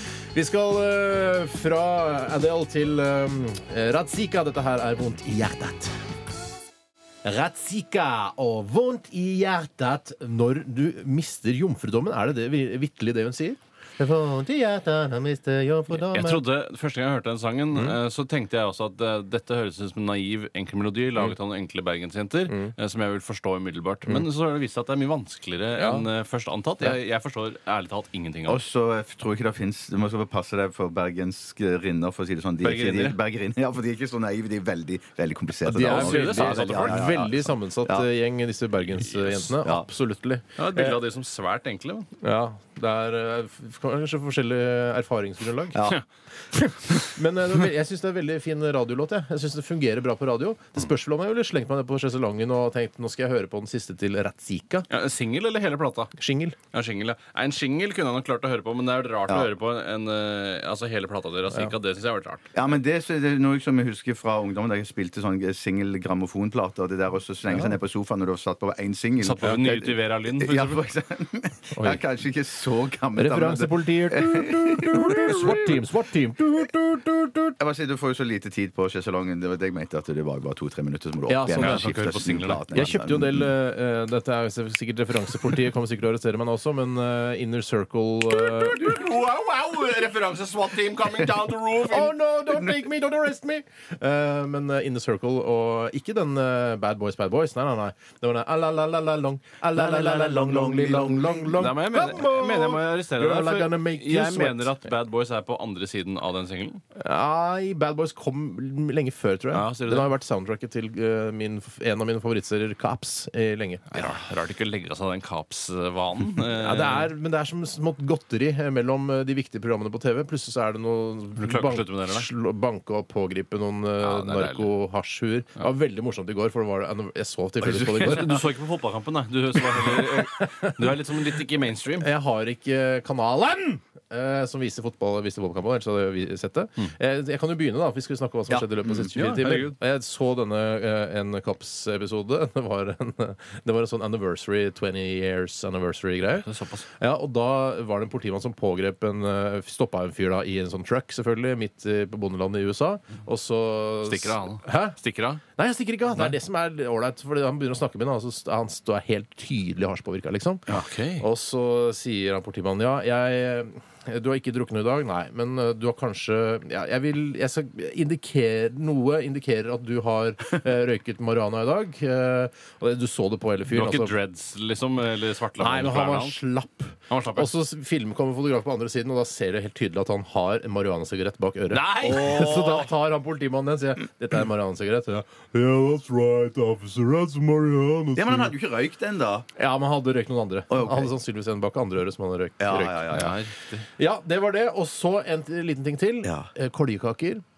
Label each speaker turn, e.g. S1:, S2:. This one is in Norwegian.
S1: Vi skal eh, fra Adele til eh, Ratzika. Dette her er vondt i hjertet. Ratzika og vondt i hjertet når du mister jomfrudommen. Er det det vi- vitterlig det hun sier?
S2: Jeg trodde, Første gang jeg hørte den sangen, eh, så tenkte jeg også at eh, dette høres ut som en naiv, enkel melodi laget av noen enkle bergensjenter, eh, som jeg vil forstå umiddelbart. Men så har det vist seg at det er mye vanskeligere
S1: Ja.
S2: enn eh, først antatt. Jeg, jeg forstår ærlig talt ingenting av
S3: Og
S2: det.
S3: så eh, tror jeg ikke det fins Du må skal passe deg for bergenske rinner, for å si det sånn. De er ikke-
S2: Bergerinnere?
S3: de- Bergerinnere, ja, for de er ikke så naive. De er veldig, veldig kompliserte.
S1: De er
S3: Da.
S1: veldig,
S2: Ja, ja, ja,
S3: ja.
S1: veldig sammensatt
S3: sånn Ja.
S1: eh, gjeng, disse bergensjentene.
S3: Ja.
S1: Absolutt.
S2: Jeg har et bilde av de som svært enkle. men-
S1: Ja, det er eh, f- kanskje forskjellig erfaringsgrunnlag.
S3: Ja.
S1: Men eh, det er ve- jeg syns det er en veldig fin radiolåt. Jeg, jeg synes Det fungerer bra på radio. Det spørs vel om jeg ville slengt meg ned på sjeselongen og tenkt nå skal jeg høre på den siste til Ratzika.
S2: Ja, Singel eller hele plata?
S1: Shingel.
S2: Ja, singel, ja. Nei, En singel kunne han nok klart å høre på, men det er jo rart å
S3: Ja.
S2: høre på en, eh, altså hele plata deres. Ikke at det syns jeg har vært rart.
S3: Ja, men det, så- det er noe som jeg husker fra ungdommen da jeg spilte sånn singel-grammofonplater. og Det der også slenge seg ned på sofaen når du har satt på én singel.
S2: Satt på den nye til Vera Lynn, for
S3: Ja,
S2: eksempel.
S3: for eksempel. Jeg er kanskje ikke så gammel. da, men-
S1: Referansepolitiet. Svart team, svart team.
S3: Jeg bare sier, Du får jo så lite tid på sjeselongen. Det var det jeg mente, at det var bare to-tre minutter, så må du
S1: Ja,
S3: opp
S1: sånn er
S3: igjen. og
S1: det.
S3: skifte
S2: Hør på singlene.
S3: platene.
S1: Jeg kjøpte jo en del eh, Dette er jo sikkert referansepolitiet, kommer sikkert til å arrestere meg nå også, men eh, Inner Circle eh,
S2: Wow, wow! Referanse SWAT team coming down the roof.
S1: Oh no, don't take me, don't arrest me! Eh, men eh, Inner Circle og ikke den eh, Bad Boys, Bad Boys. Nei, nei, nei. Det var den a-la-la-la-la-long, a-la-la-la-la-long-long-long-long-long.
S2: Nei, men jeg mener, jeg mener jeg må arrestere
S1: Girl, I
S2: deg.
S1: gonna make
S2: For
S1: you
S2: jeg
S1: sweat.
S2: mener at Bad Boys er på andre siden av den singelen.
S1: Nei, Bad Boys kom lenge før, tror jeg.
S2: Ja, sier du
S1: den
S2: det?
S1: har jo vært soundtracket til eh, min, en av mine favorittserier, Cops, i lenge.
S2: Rart, rart ikke å legge av seg den kapsvanen. eh,
S1: Ja, det er, men det er som smått godteri eh, mellom eh, de viktige programmene på TV. Plutselig så er det noe
S2: klarer ikke å slutte med det, eller?
S1: slå- banke og pågripe noen eh,
S2: Ja, det er deilig.
S1: narko-hasjhuer. Det var veldig morsomt i går, for det var det, jeg så tilfeldigvis på det i går.
S2: Du så ikke på fotballkampen, nei. Du, så bare heller- du er litt, som, litt ikke mainstream.
S1: Jeg har ikke kanalen eh, som viser fotball viste fotballkampen. Ellers hadde vi sett det. Eh, jeg kan jo begynne, da. for Vi skulle snakke om hva som
S3: Ja.
S1: skjedde i løpet av de siste 24
S2: Mm. Ja,
S1: timer.
S2: herregud.
S1: Og Jeg så denne eh, en Kaps-episode. Det, var en, det var en sånn anniversary, 20 years anniversary-greie.
S2: Det er såpass.
S1: Ja, og da var det en politimann som pågrep en eh, Stoppa en fyr da i en sånn truck, selvfølgelig, midt eh, på bondelandet i USA. Og så
S2: Stikker av, han.
S1: Hæ?
S2: Stikker av.
S1: Nei, jeg stikker ikke av. Det er det som er ålreit. fordi Han begynner å snakke med henne, og så st- han står helt tydelig hasjpåvirka, liksom.
S2: Ok.
S1: Og så sier han politimannen ja, jeg Du har ikke druknet i dag? Nei, men eh, du har kanskje ja, Jeg vil jeg skal indikere Noe indikerer at du har eh, røyket marihuana i dag. eh, og det- du så det på hele
S2: Du
S1: fyren.
S2: har ikke
S1: altså.
S2: dreads, liksom? Eller svartlagt
S1: Nei, men han var slapp.
S2: Han var slapp, ja.
S1: Og så s- film kommer fotograf på andre siden, og da ser du helt tydelig at han har en marihuanasigarett bak øret.
S2: Nei!
S1: Åh. Så da tar han politimannen den og sier 'dette er en marihuanasigarett'. Ja. yeah, that's right, officer. That's marihuana.
S3: Ja, men han hadde jo ikke røykt den, da.
S1: Ja, men han hadde røykt noen andre.
S3: Å, ok.
S1: Han hadde sannsynligvis en bak andre øret som han hadde røykt.
S3: Ja,
S1: røykt.
S3: ja, ja, ja.
S2: Ja, riktig.
S1: Ja, det var det. Og så en t- liten ting til.
S3: Ja.
S1: Eh, Koljekaker.